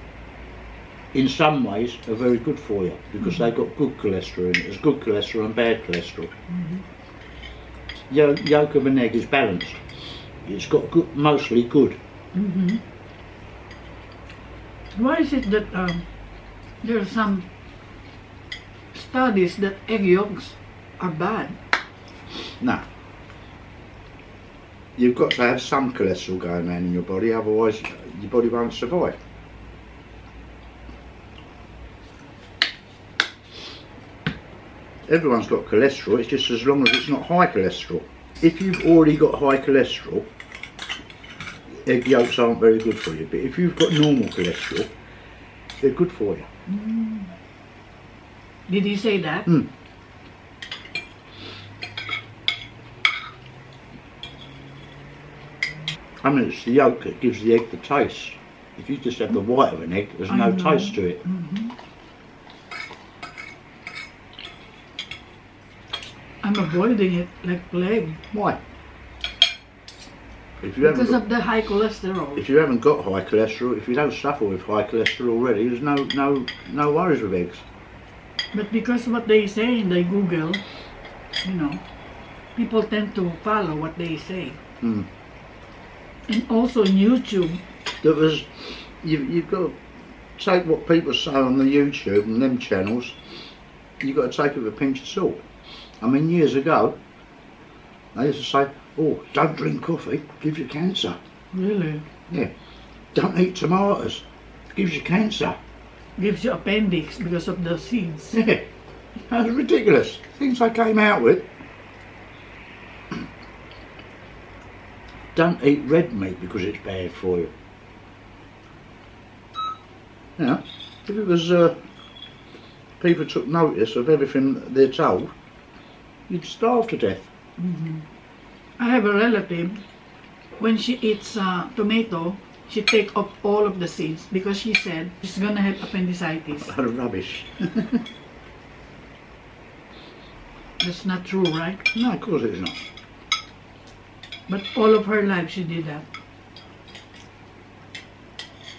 in some ways, are very good for you because they've got good cholesterol in it. There's good cholesterol and bad cholesterol. Yo- yolk of an egg is balanced. It's got good, mostly good. hmm Why is it that um, there are some studies that egg yolks are bad? No. You've got to have some cholesterol going on in your body, otherwise your body won't survive. Everyone's got cholesterol, it's just as long as it's not high cholesterol. If you've already got high cholesterol, egg yolks aren't very good for you. But if you've got normal cholesterol, they're good for you. Did he say that? Mm. I mean, it's the yolk that gives the egg the taste. If you just have the white of an egg, there's I no know. taste to it. I'm avoiding it like plague Why? If you because got, of the high cholesterol. if you haven't got high cholesterol, if you don't suffer with high cholesterol already, there's no no no worries with eggs. But because what they say in the Google, you know, people tend to follow what they say. Mm. And also in YouTube, That was you you've got to take what people say on the YouTube and them channels. You've got to take it with a pinch of salt. I mean, years ago, they used to say, "Oh, don't drink coffee, gives you cancer." really Yeah, don't eat tomatoes, gives you cancer. gives you appendix because of the seeds. Yeah, that was ridiculous. Things I came out with. Don't eat red meat because it's bad for you. You know, if it was uh, people took notice of everything that they're told, you'd starve to death. I have a relative, when she eats uh, tomato, she take off all of the seeds because she said she's gonna have appendicitis. Of rubbish. That's not true, right? No, of course it's not. But all of her life she did that.